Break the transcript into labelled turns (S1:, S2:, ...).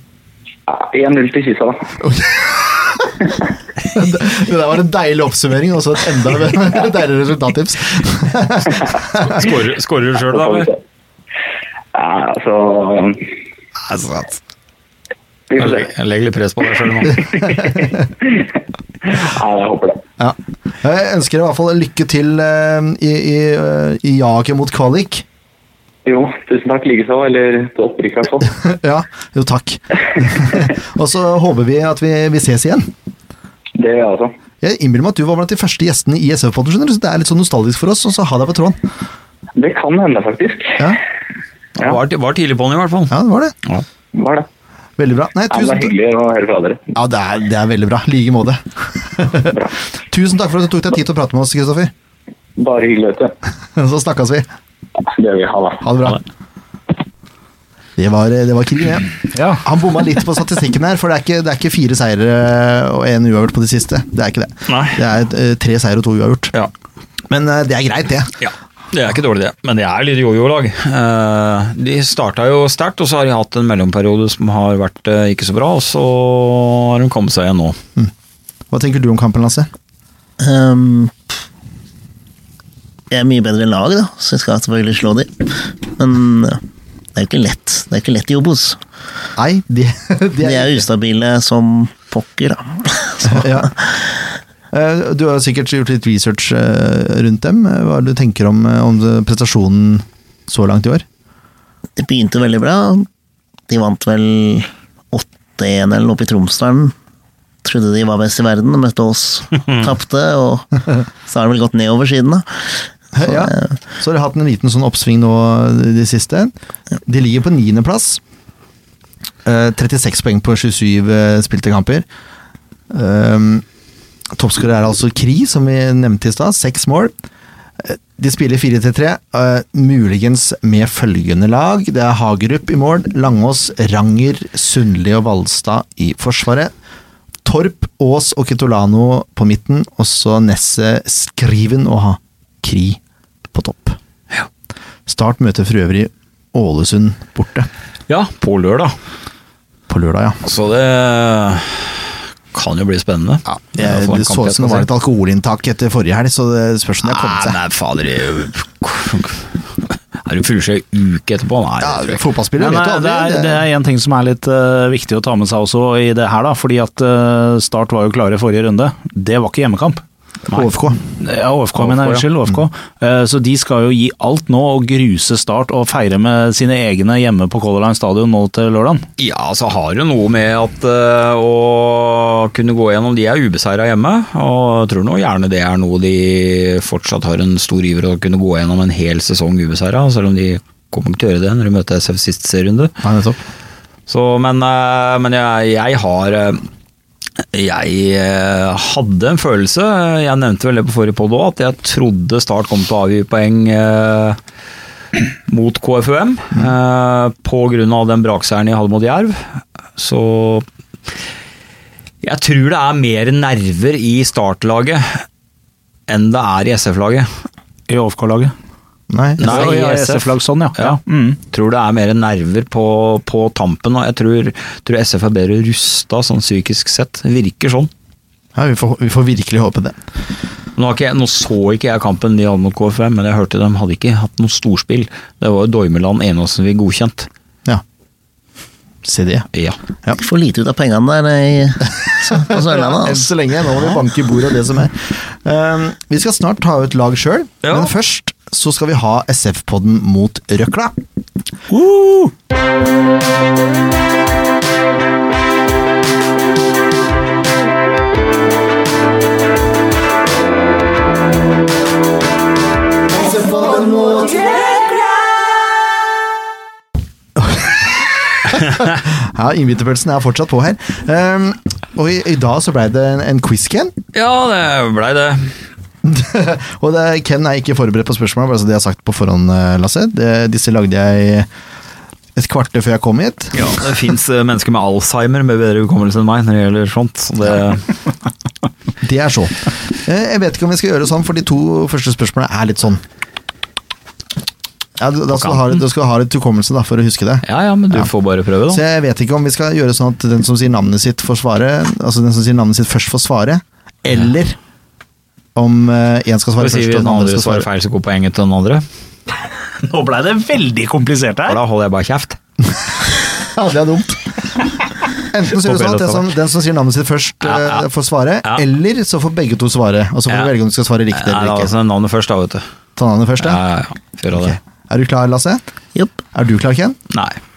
S1: ja, 1-0 til Kisa, da.
S2: Det der var en deilig oppsummering, og så et enda deiligere resultattips.
S3: Skårer- Skårer du sjøl, da?
S1: Så får vi
S3: eller?
S1: se. Ja, altså Vi får se.
S3: Jeg legger litt press på deg sjøl nå.
S1: Ja, jeg håper det.
S2: Ja. Jeg ønsker deg i hvert fall lykke til eh, i, i, eh, i jaget mot kvalik.
S1: Jo, tusen takk likeså. Eller til opprykk, altså. i hvert fall.
S2: Ja, jo takk. og så håper vi at vi, vi ses igjen.
S1: Det gjør jeg altså.
S2: Jeg innbiller meg at du var blant de første gjestene i SF-podden, skjønner du, så det er litt sånn nostalgisk for oss, og så ha deg på tråden.
S1: Det kan hende, faktisk.
S2: Ja,
S1: Ja.
S3: Var, var tidlig på'n, i hvert fall.
S2: ja det var det.
S1: Hva er det?
S2: Veldig bra. Nei,
S1: Ja, men det
S2: tusen takk.
S1: er hyggelig å høre fra dere.
S2: Ja, det er, det er veldig bra. I like måte. tusen takk for at du tok deg tid til å prate med oss, Kristoffer.
S1: Bare hyggelig, vet du.
S2: Så snakkes vi.
S1: Det vil vi ha, da.
S2: Ha det bra. Det var, det var Kri, det.
S4: Ja.
S2: Han bomma litt på statistikken her, for det er ikke, det er ikke fire seire og én uavgjort på de siste. Det er ikke det.
S3: Nei.
S2: Det er eh, tre seire og to uavgjort.
S3: Ja.
S2: Men eh, det er greit, det.
S3: Ja, det er ikke dårlig det, men det er litt jojo-lag. Eh, De starta jo sterkt, og så har de hatt en mellomperiode som har vært eh, ikke så bra, og så har de kommet seg igjen nå.
S2: Hva tenker du om kampen, Lasse?
S5: Ehm, jeg er mye bedre lag, da, så jeg skal selvfølgelig slå de. Men eh, det er jo ikke lett. Det er ikke lett altså. i Obos.
S2: Nei, de, de
S5: De
S2: er,
S5: er ustabile som pokker, da. Så,
S2: ja. Eh, Du har jo sikkert gjort litt research eh, rundt dem. Eh, Hva er det du tenker om, eh, om det- prestasjonen så langt i år?
S5: Det begynte veldig bra. De vant vel 8-1 eller noe oppe i Tromsdalen. Trodde de var best i verden, og møtte oss. Tapte, og så har det vel gått nedover siden, da. Så,
S2: Ja.
S5: eh,
S2: Så har de hatt en liten sånn oppsving nå i det siste. De ligger på niendeplass. Eh, 36 poeng på 27 eh, spilte kamper. Um, Toppskårer er altså Kri, som vi nevnte i stad. Seks mål. Eh, De spiller 4-3-3, eh, muligens med følgende lag. Det er Hagerup i mål, Langås, Ranger, Sundli og Valstad i forsvaret. Torp, Aas og Kitolano på midten, og så Nesse, Skriven og ha Kri på topp. Start møter for øvrig Ålesund borte
S3: Ja, på lørdag.
S2: på lørdag, ja.
S3: Så det kan jo bli spennende.
S2: Jeg, Eh, det så ut som det var
S3: altså.
S2: et alkoholinntak etter forrige helg, så det spørs om det har kommet
S3: Nei,
S2: seg.
S3: nei, fader det Er jo- Er du fullskjøy uke etterpå? Nei,
S2: Ja,
S3: det tror jeg ikke.
S2: fotballspillere
S4: Men,
S2: vet du
S4: eh, det,
S2: aldri.
S4: er, det er en ting som er litt eh, viktig å ta med seg også i det her, da, fordi at eh, Start var jo klare i forrige runde. Det var ikke hjemmekamp.
S2: HFK.
S4: Ja, OFK, mener jeg.
S3: OFK, ja.
S4: Unnskyld, OFK. Eh, Så de skal jo gi alt nå og gruse Start og feire med sine egne hjemme på Color Line Stadion nå til lørdag.
S3: Ja, så har det noe med at eh, å kunne gå gjennom de er ubeseira hjemme. Og jeg tror nå gjerne det er noe de fortsatt har en stor iver å kunne gå gjennom en hel sesong ubeseira, selv om de kommer ikke til å gjøre det når de møter SF sist serierunde.
S2: Nei, nettopp.
S3: Så, men eh, men jeg, jeg har eh, Jeg eh, hadde en følelse, eh, jeg nevnte vel det på forrige podd òg, at jeg trodde Start kom til å avgi poeng eh, mot KFUM. Eh, på grunn av den brakseieren de hadde mot Jerv. Så jeg tror det er mer nerver i Start-laget enn det er i SF-laget.
S4: I OFK-laget.
S2: Nei.
S3: Nei,
S4: Så, ja,
S3: i SF.
S4: SF-lag sånn, ja.
S3: Ja.
S4: ja. Mm.
S3: tror det er mer nerver på, på tampen. Og jeg tror, tror SF er bedre rusta sånn psykisk sett. Virker sånn.
S2: Ja, vi, får, vi får virkelig håpe det.
S3: Nå, har ikke jeg, nå så ikke jeg kampen de hadde mot KFM, men jeg hørte dem hadde ikke hatt noe storspill. Det var jo Dormeland eneste vi godkjent.
S2: Ja. Se det.
S3: Ja.
S5: De får lite ut av pengene der eh, i, på
S2: Enn
S5: Sørlandet. Altså.
S2: så lenge. Nå må vi banke i bordet og det som er. Ehm, vi skal snart ta ut lag sjøl,
S3: Ja.
S2: men først så skal vi ha SF-podden mot røkla. Ja, Innbytterpølsen er fortsatt på her. Ehm, og i, i dag så blei det en, en quiz, Ken.
S3: ja, det blei det.
S2: og det, Ken er ikke forberedt på spørsmål, bare så det jeg har sagt på forhånd, eh, Lasse. Det, disse lagde jeg et kvarter før jeg kom hit.
S3: Ja, det fins mennesker med alzheimer med bedre hukommelse enn meg når det gjelder sånt. Så det,
S2: Det er så. Eh, Jeg vet ikke om vi skal gjøre det sånn, for de to første spørsmålene er litt sånn. Ja, du- da skal du ha, da skal du ha litt hukommelse da, for å huske det.
S3: ja ja, men du
S2: Ja.
S3: får bare prøve,
S2: Så
S3: da.
S2: jeg vet ikke om vi skal gjøre sånn at den som sier navnet sitt får svare, altså den som sier navnet sitt først får svare, eller om eh, en skal svare først
S3: Så sier vi
S2: og
S3: den
S2: den andre
S3: andre
S2: skal
S3: svarer
S2: svare.
S3: feil, så går poenget til den andre.
S4: Nå blei det veldig komplisert
S3: For da holder jeg bare kjeft.
S2: Ja, det er dumt. Enten så gjør vi sånn at den som, den som sier navnet sitt først,
S3: Ja, ja.
S2: eh, får svare,
S3: Ja.
S2: eller så får begge to svare, og så får
S3: Ja.
S2: du velge om du skal svare riktig
S3: Ja,
S2: eller
S3: da,
S2: ikke.
S3: altså, navnet først, da, vet du.
S2: Ta navnet først,
S3: Ja,
S2: ja.
S3: ja, ja. Fyr av
S2: Ok.
S3: det.
S2: Er du klar, Lasse?
S5: Jopp.
S2: Er du klar, Ken?
S3: Nei.